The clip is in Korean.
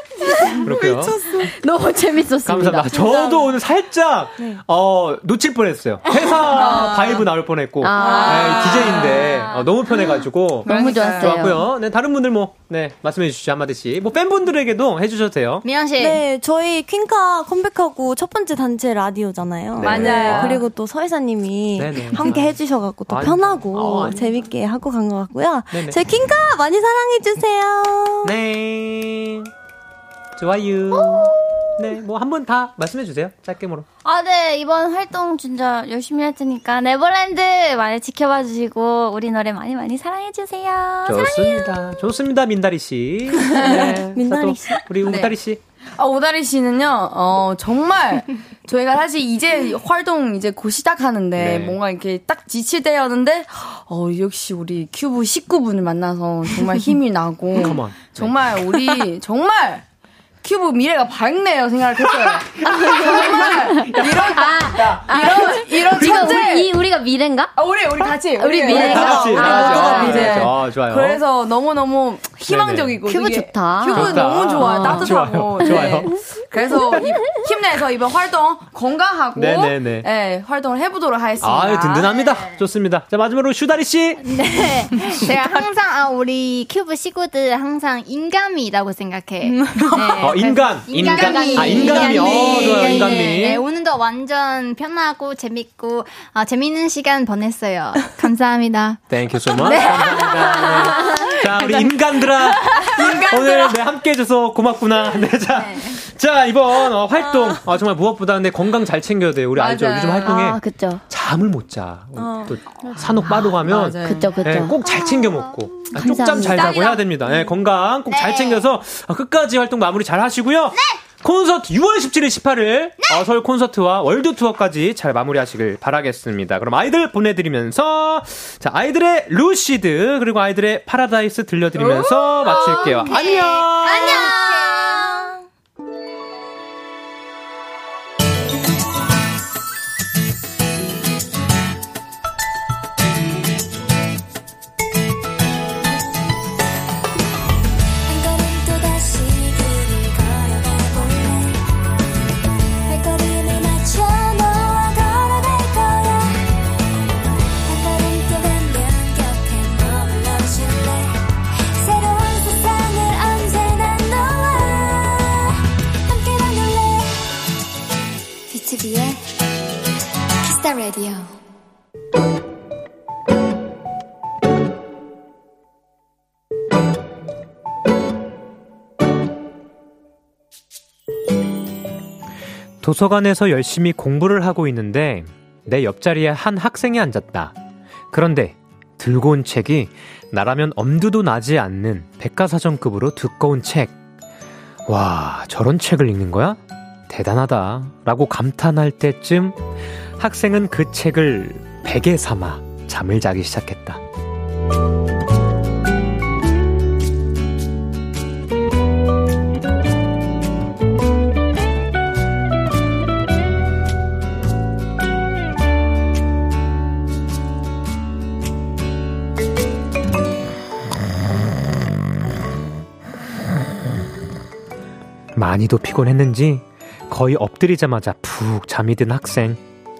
그렇고요. 너무 재밌었습니다. 감사합니다. 저도 오늘 살짝 어 놓칠 뻔했어요. 회사 바이브 나올 뻔했고 아. 음. 네, DJ인데 너무 편해가지고 너무 좋았어요. 좋았고요. 네 다른 분들 뭐 네 말씀해 주시죠 한마디씩. 뭐 팬분들에게도 해주셔도 돼요. 미연 씨. 네, 저희 퀸카 컴백하고 첫 번째 단체 라디오잖아요. 네. 맞아요. 그리고 또 서희사님이 네네. 함께 해주셔가지고 또 아유. 편하고 아유. 재밌게 하고 간 것 같고요. 네네. 저희 퀸카 많이 사랑해주세요. 네 좋아요. 네뭐 한 번 다 말씀해 주세요. 짧게으로. 아, 네. 이번 활동 진짜 열심히 할 테니까 네버랜드 많이 지켜봐 주시고 우리 노래 많이 많이 아, 사랑해 주세요. 좋습니다. 좋습니다 민다리 씨. 네. 민다리 자, 또 씨. 우리 우다리 씨. 아, 오다리 씨는요, 어, 정말, 저희가 사실 이제 활동 이제 곧 시작하는데, 네. 뭔가 이렇게 딱 지칠 때였는데, 어, 역시 우리 큐브 19분을 만나서 정말 힘이 나고, Come on. 네. 정말 우리, 정말, 큐브 미래가 밝네요 생각을 했어요. 정말, 이런, 이런, 이런 아, 우리가 천재. 우리, 이 우리가 미래인가? 아, 우리, 우리 같이. 우리 네, 미래가. 다 같이 다 아, 같이. 아, 아, 네. 네. 아, 좋아요. 그래서 너무너무 희망적이고 네네. 큐브 되게 좋다. 큐브 좋다. 너무 좋아요. 아, 따뜻하고. 네. 좋아요. 좋아요. 그래서 이- 힘내서 이번 활동 건강하고 네네네. 예, 활동을 해보도록 하겠습니다. 아유 든든합니다. 좋습니다. 자 마지막으로 슈다리 씨. 네. 제가 항상 아, 우리 큐브 식구들 항상 인간미라고 생각해. 음. 네, 어, 인간. 인간미. 아, 인간미. 어, 좋아요, 네, 인간미. 네, 오늘도 완전 편하고 재밌고 아, 재밌는 시간 보냈어요. 감사합니다. Thank you so much. 감사합니다. 네. 자, 우리 인간들아. 오늘 내 함께 해줘서 고맙구나. 네, 자. 자, 이번 어, 활동. 어, 정말 무엇보다 근데 건강 잘 챙겨야 돼요. 우리 알죠? 맞아요. 요즘 활동에 아, 그쵸. 잠을 못 자. 또 산옥 빠르가면 맞아요. 그쵸, 그쵸. 예, 꼭 잘 챙겨 먹고 아, 감사합니다. 쪽잠 잘 자고 해야 됩니다. 네, 네. 건강 꼭 잘 챙겨서 아, 끝까지 활동 마무리 잘 하시고요. 콘서트 6월 17일, 18일 어, 서울 콘서트와 월드 투어까지 잘 마무리하시길 바라겠습니다. 그럼 아이들 보내드리면서 자 아이들의 루시드 그리고 아이들의 파라다이스 들려드리면서 마칠게요. 안녕. 한 걸음 또다시 길을 걸어가볼래 발걸음에 맞춰 너와 걸어갈 거야 한 걸음 또 가면 곁에 머물러줄래 새로운 세상을 언제나 너와 함께 만들래 B2B의 키스타 라디오 도서관에서 열심히 공부를 하고 있는데 내 옆자리에 한 학생이 앉았다. 그런데 들고 온 책이 나라면 엄두도 나지 않는 백과사전급으로 두꺼운 책. 와, 저런 책을 읽는 거야? 대단하다. 라고 감탄할 때쯤 학생은 그 책을 베개 삼아 잠을 자기 시작했다. 많이도 피곤했는지 거의 엎드리자마자 푹 잠이 든 학생.